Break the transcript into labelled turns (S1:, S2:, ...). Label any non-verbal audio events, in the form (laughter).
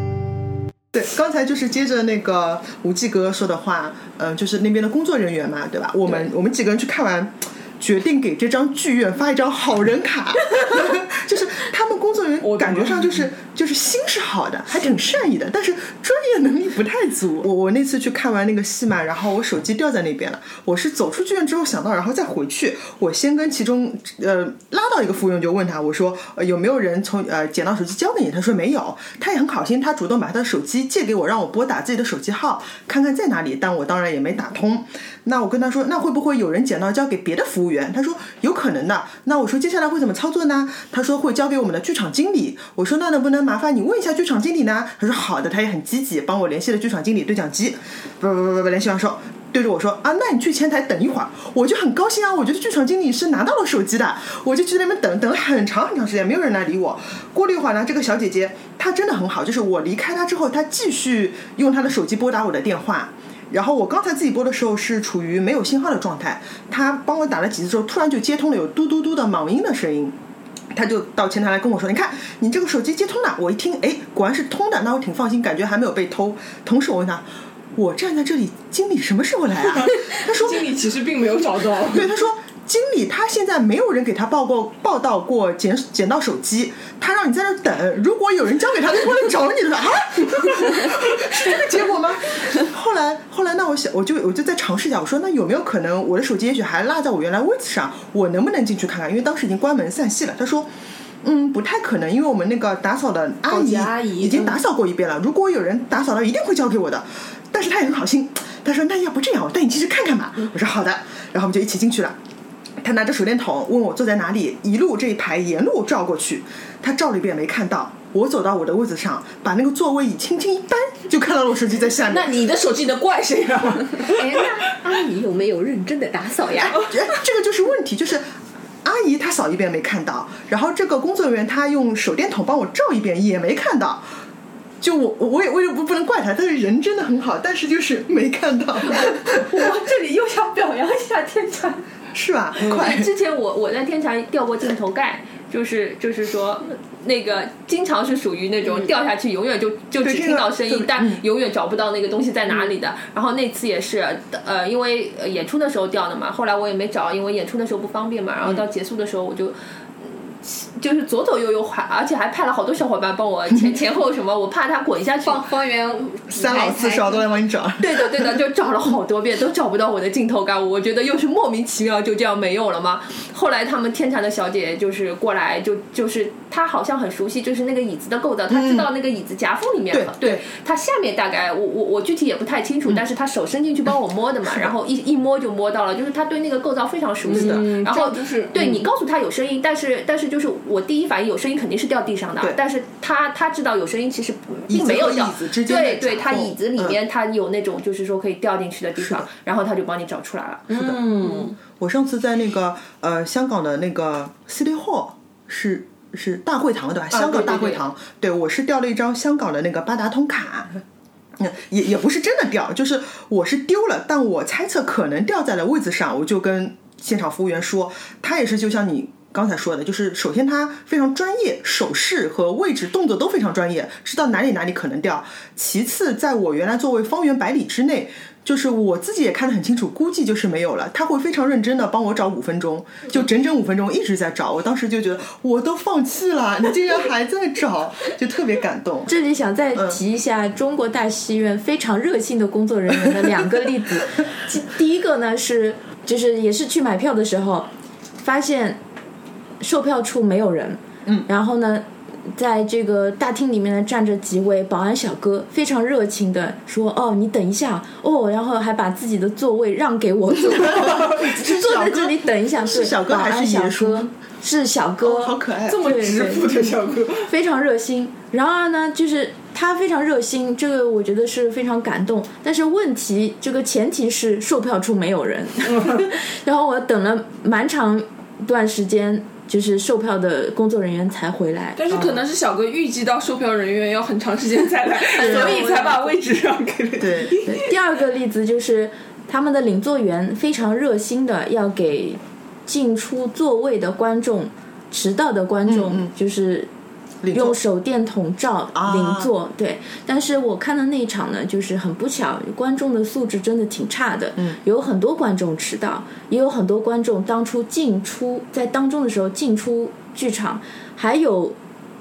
S1: 对，刚才就是接着那个吴继哥说的话，嗯、就是那边的工作人员嘛，对吧？我们我们几个人去看完，决定给这张剧院发一张好人卡， (laughs) 就是他们工作人员感觉上 (laughs) 就是就是心是好的，还挺善意的，但是专业能力不太足。我我那次去看完那个戏嘛，然后我手机掉在那边了，我是走出剧院之后想到，然后再回去，我先跟其中呃拉到一个服务员就问他，我说、呃、有没有人从呃捡到手机交给你？他说没有，他也很好心，他主动把他的手机借给我，让我拨打自己的手机号看看在哪里，但我当然也没打通。那我跟他说，那会不会有人捡到交给别的服务员？他说有可能的。那我说接下来会怎么操作呢？他说会交给我们的剧场经理。我说那能不能麻烦你问一下剧场经理呢？他说好的，他也很积极，帮我联系了剧场经理对讲机。不不不不不，联系完说。对着我说啊，那你去前台等一会儿，我就很高兴啊！我觉得剧场经理是拿到了手机的，我就去那边等等了很长很长时间，没有人来理我。过了一会儿呢，这个小姐姐她真的很好，就是我离开她之后，她继续用她的手机拨打我的电话。然后我刚才自己拨的时候是处于没有信号的状态，她帮我打了几次之后，突然就接通了有嘟嘟嘟的忙音的声音。他就到前台来跟我说：“你看，你这个手机接通了。”我一听，哎，果然是通的，那我挺放心，感觉还没有被偷。同时我问他：“我站在这里，经理什么时候来啊？”他说：“
S2: 经理其实并没有找到，
S1: 对，他说经理他现在没有人给他报过报道过捡捡到手机，他让你在那儿等，如果有人交给他，他过来找你了啊，是这个结果吗？ (laughs) 后来后来那我想我就我就再尝试一下，我说那有没有可能我的手机也许还落在我原来位置上，我能不能进去看看？因为当时已经关门散戏了。他说。嗯，不太可能，因为我们那个打扫的哦阿
S2: 保洁
S1: 姨
S2: 阿姨
S1: 已经
S2: 嗯
S1: 打扫过一遍了。如果有人打扫了，一定会交给我的。但是他也很好心，他说：“那要不这样，我带你进去看看吧。”我说：“好的。”然后我们就一起进去了。他拿着手电筒问我坐在哪里，一路这一排沿路照过去，他照了一遍没看到。我走到我的位子上，把那个座位椅轻轻一搬，就看到了我手机在下面。
S2: (laughs) 那你的手机能怪谁啊？
S3: 哎，那阿姨有没有认真的打扫
S1: (laughs)
S3: 呀？
S1: 哎，这个就是问题，就是阿姨她扫一遍没看到，然后这个工作人员他用手电筒帮我照一遍也没看到。就我我也我也不不能怪他，但是人真的很好，但是就是没看到，
S4: 我 (laughs) 这里又想表扬一下天蟾，
S1: 是吧？
S2: 嗯
S4: (laughs)
S1: 快，
S4: 之前我我在天蟾掉过镜头盖，就是就是说。那个经常是属于那种掉下去，永远就、就只
S1: 对这个嗯
S4: 听到声
S1: 就
S4: 音
S1: 是，
S4: 但永远找不到那个东西在哪里的。然后那次也是，呃，因为呃演出的时候掉的嘛，后来我也没找，因为演出的时候不方便嘛。
S1: 嗯
S4: 然后到结束的时候，我就 (laughs) 就是左左右右还，而且还派了好多小伙伴帮我
S1: (laughs)
S4: 前前后什么，我怕它滚下去。
S3: 方方圆
S1: 三老
S2: 哎
S1: 四少都来帮你找。
S4: 对的，对的，就找了好多遍，都找不到我的镜头感，我觉得又是莫名其妙就这样没有了吗？后来他们天蟾的小姐就是过来，就就是她好像很熟悉，就是那个椅子的构造，她知道那个椅子夹缝里面嘛，
S1: 对
S4: 对，它下面大概我我我具体也不太清楚，但是她手伸进去帮我摸的嘛，然后一一摸就摸到了，就是她对那个构造非常熟悉的，然后
S2: 这样就是
S4: 对
S2: 嗯
S4: 你告诉她有声音，但是但是就是我第一反应有声音肯定是掉地上的
S1: 对，
S4: 但是她她知道有声音，其实
S1: 椅
S4: 并
S1: 子
S4: 没有
S1: 和
S4: 掉
S1: 椅子之间的
S4: 对对，
S1: 夹
S4: 它
S1: 缝
S4: 椅子里
S1: 嗯
S4: 面它有那种就是说可以掉进去的地
S1: 是
S4: 方
S1: 的，
S4: 然后他就帮你找出来了。
S2: 嗯，
S1: 我上次在那个呃香港的那个 City Hall 是是大会堂啊对吧？香港大会堂，对我是掉了一张香港的那个八达通卡。嗯也也不是真的掉，就是我是丢了，但我猜测可能掉在了位子上，我就跟现场服务员说，他也是就像你刚才说的，就是首先他非常专业，手势和位置动作都非常专业，知道哪里哪里可能掉。其次，在我原来座位方圆百里之内，就是我自己也看得很清楚，估计就是没有了。他会非常认真的帮我找五分钟，就整整五分钟一直在找。我当时就觉得我都放弃了，你竟然还在找，就特别感动。
S5: 这里想
S1: 嗯
S5: 再提一下中国大戏院非常热心的工作人员的两个
S1: (laughs)
S5: 例子。其第一个呢是，就是也是去买票的时候，发现售票处没有人，嗯，然后呢，在这个大厅里面呢站着几位保安小哥，非常热情的说：“哦，你等一下哦。”然后还把自己的座位让给
S1: (laughs)
S5: 我坐， (laughs) 就坐在这里等一下。
S1: 是
S5: 对
S1: 小哥
S5: 保
S1: 还
S5: 安
S1: 是
S5: 小
S1: 爷叔哦
S5: 哥？是小哥，
S1: 好可爱，
S2: 这么直付的小哥，
S5: 非常热心。然而呢，就是他非常热心，这个我觉得是非常感动。但是问题，这个前提是售票处没有人。然后我等了蛮长段时间，就是售票的工作人员才回来。
S2: 但是可能是小哥预计到售票人员要很长时间才来，所以才把位置让给了你。
S1: 对，
S5: 对，第二个例子就是他们的领座员非常热心的要给进出座位的观众、迟到的观众，
S1: 嗯嗯
S5: 就是
S1: 领座
S5: 用手电筒照
S1: 啊
S5: 邻座。对，但是我看的那一场呢，就是很不巧，观众的素质真的挺差的。
S1: 嗯，
S5: 有很多观众迟到，也有很多观众当初进出在当中的时候进出剧场，还有。